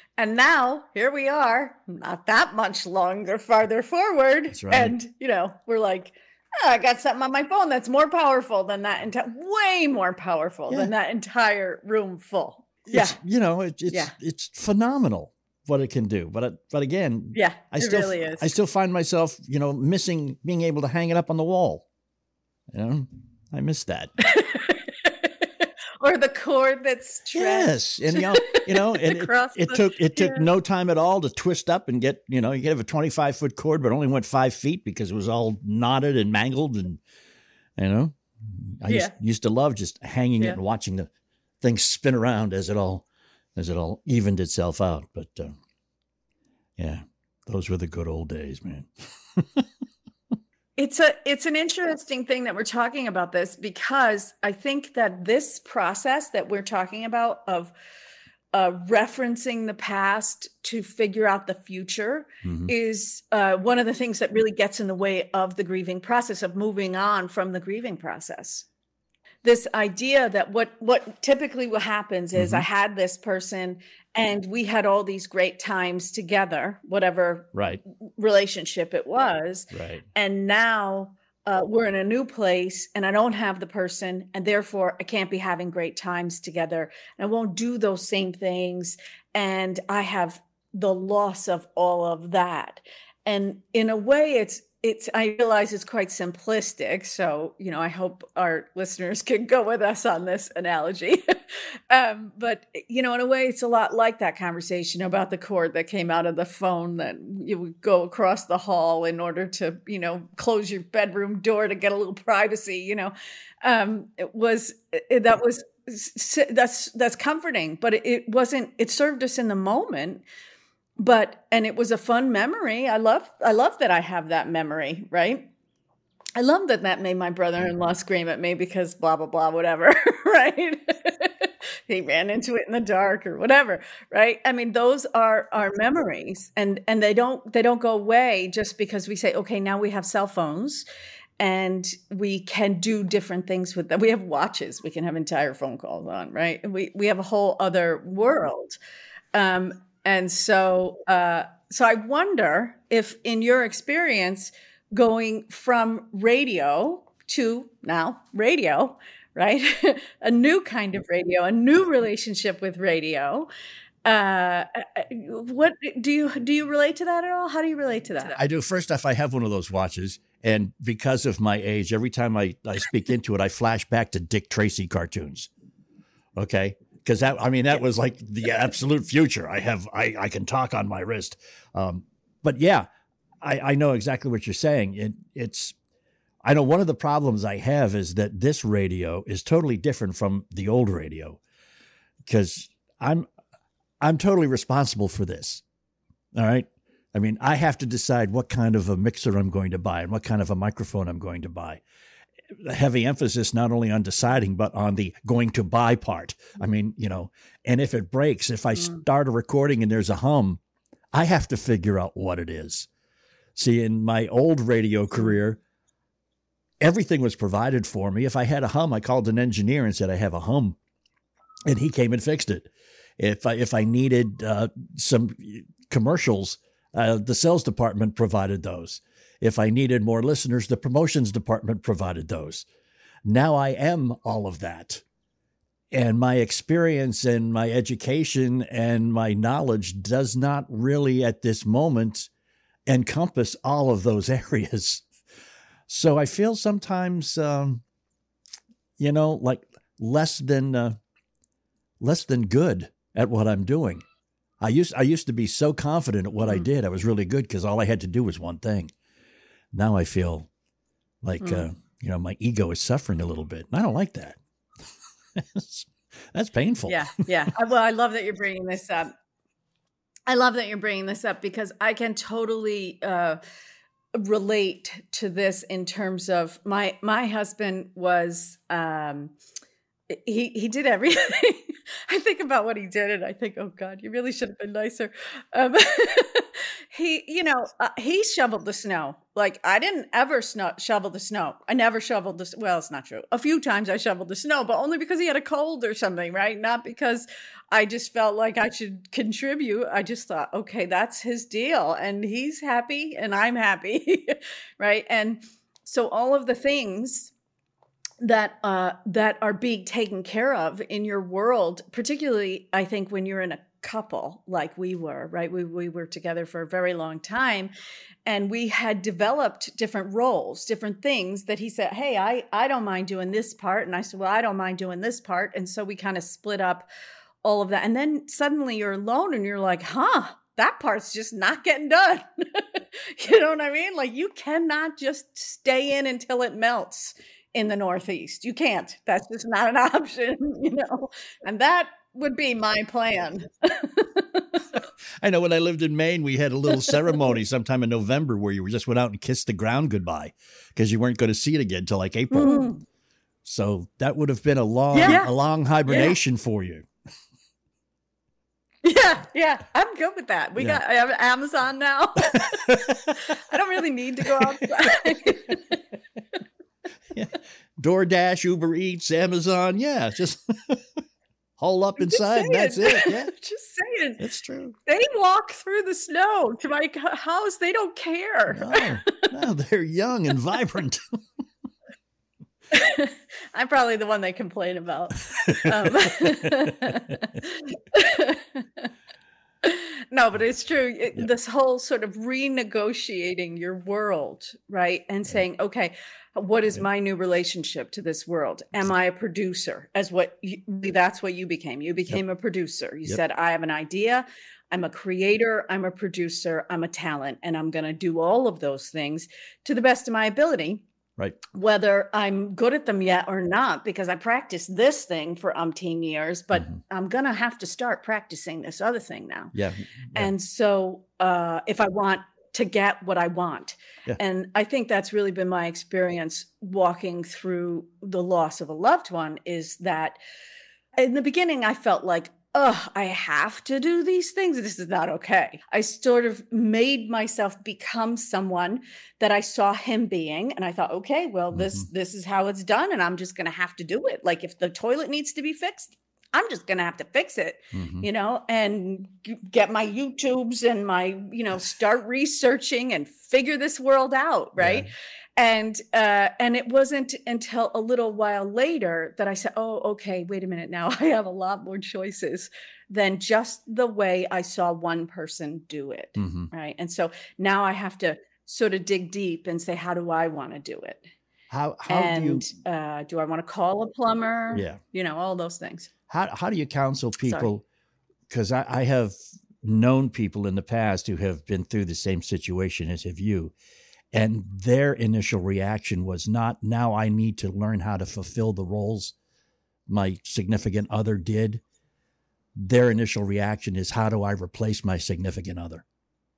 and now here we are not that much longer farther forward right. and you know we're like "Oh, i got something on my phone that's more powerful than that entire way more powerful Yeah. than that entire room full yeah It's, you know, it, it's Yeah. it's phenomenal what it can do. But it, but again, yeah I it still really is I still find myself, you know, missing being able to hang it up on the wall. You know, I miss that. or the cord that's stretched yes, and you know, you know, and it, it took it took yeah. no time at all to twist up and get you know you could have a twenty five foot cord, but only went five feet because it was all knotted and mangled, and you know, I used, used to love just hanging Yeah. it and watching the thing spin around as it all as it all evened itself out. But uh, yeah, those were the good old days, man. It's a it's an interesting thing that we're talking about this because I think that this process that we're talking about of uh, referencing the past to figure out the future Mhm. is uh, one of the things that really gets in the way of the grieving process of moving on from the grieving process. This idea that what what typically what happens is I had this person and we had all these great times together, whatever Right, relationship it was, right. and now uh, we're in a new place and I don't have the person, and therefore I can't be having great times together. And I won't do those same things. And I have the loss of all of that. And in a way, it's it's i realize it's quite simplistic so you know i hope our listeners can go with us on this analogy. Um, but you know in a way it's a lot like that conversation about the cord that came out of the phone that you would go across the hall in order to you know close your bedroom door to get a little privacy you know? Um, it was that was that's that's comforting but it wasn't it served us in the moment but and it was a fun memory. I love i love that i have that memory right? I love that that made my brother-in-law scream at me because blah blah blah whatever right? He ran into it in the dark or whatever right? I mean those are our memories and and they don't they don't go away just because we say okay now we have cell phones and we can do different things with them. We have watches we can have entire phone calls on right? We we have a whole other world. Um, and so, uh, so I wonder if, in your experience, going from radio to now radio, right? a new kind of radio, a new relationship with radio. Uh, uh, what do you do? You relate to that at all? How do you relate to that? I do. First off, I have one of those watches, and because of my age, every time I, I speak into it, I flash back to Dick Tracy cartoons. Okay, because that I mean that was like the absolute future. I have I I can talk on my wrist. Um, but yeah, I I know exactly what you're saying. It it's I know one of the problems I have is that this radio is totally different from the old radio because I'm I'm totally responsible for this. All right. I mean, I have to decide what kind of a mixer I'm going to buy and what kind of a microphone I'm going to buy heavy emphasis not only on deciding but on the going to buy part. I mean, you know, and if it breaks, if I mm. start a recording and there's a hum, I have to figure out what it is. See, in my old radio career, everything was provided for me. If I had a hum, I called an engineer and said I have a hum, and he came and fixed it. If I if I needed uh, some commercials, uh, the sales department provided those. If I needed more listeners, the promotions department provided those. Now I am all of that. And my experience and my education and my knowledge does not really at this moment encompass all of those areas. So I feel sometimes, um, you know, like less than uh, less than good at what I'm doing. I used I used to be so confident at what. I did. I was really good because all I had to do was one thing now I feel like mm. uh, you know my ego is suffering a little bit, and I don't like that. That's painful. Yeah, yeah. well, I love that you're bringing this up. I love that you're bringing this up because I can totally uh, relate to this in terms of my my husband was um, he he did everything. I think about what he did, and I think, oh God, you really should have been nicer. Um, he, you know, uh, he shoveled the snow. Like I didn't ever shovel the snow. I never shoveled the. Well, it's not true. A few times I shoveled the snow, but only because he had a cold or something, right? Not because I just felt like I should contribute. I just thought, okay, that's his deal, and he's happy, and I'm happy, right? And so all of the things that uh, that are being taken care of in your world, particularly I think when you're in a couple like we were, right? We we were together for a very long time and we had developed different roles, different things that he said, "Hey, I I don't mind doing this part." And I said, "Well, I don't mind doing this part." And so we kind of split up all of that. And then suddenly you're alone and you're like, "Huh, that part's just not getting done. you know what I mean? Like you cannot just stay in until it melts in the Northeast. You can't. That's just not an option, you know. And that would be my plan. I know when I lived in Maine, we had a little ceremony sometime in November where you just went out and kissed the ground goodbye because you weren't going to see it again until like April. Mm. So that would have been a long, yeah. a long hibernation yeah. for you. Yeah, yeah, I'm good with that. We yeah. got I have Amazon now. I don't really need to go outside yeah. DoorDash, Uber Eats, Amazon. Yeah, just hole up inside. That's it. Yeah. just saying. That's true. They walk through the snow to my house. They don't care. No, no they're young and vibrant. I'm probably the one they complain about. Um, no, but it's true. It, Yeah. This whole sort of renegotiating your world, right? And Yeah. saying, okay, what is my new relationship to this world? Am I a producer? As what you, that's what you became. You became a producer. You Yep. said, I have an idea. I'm a creator. I'm a producer. I'm a talent. And I'm going to do all of those things to the best of my ability Right. whether I'm good at them yet or not, because I practiced this thing for umpteen years, but Mhm. I'm gonna have to start practicing this other thing now. Yeah. yeah. And so, uh, if I want to get what I want, Yeah. and I think that's really been my experience walking through the loss of a loved one, is that in the beginning I felt like, oh, I have to do these things. This is not okay. I sort of made myself become someone that I saw him being, and I thought, okay, well, this mm-hmm. this is how it's done, and I'm just going to have to do it. Like if the toilet needs to be fixed, I'm just going to have to fix it, Mhm. you know, and get my YouTubes and my, you know, start researching and figure this world out, right? Yeah. and uh and it wasn't until a little while later that i said oh okay wait a minute now i have a lot more choices than just the way i saw one person do it Mhm. right and so now i have to sort of dig deep and say how do i want to do it How how do you and uh do i want to call a plumber yeah you know all those things how how do you counsel people? Because I, I have known people in the past who have been through the same situation as have you, and their initial reaction was not now I need to learn how to fulfill the roles my significant other did. Their initial reaction is how do I replace my significant other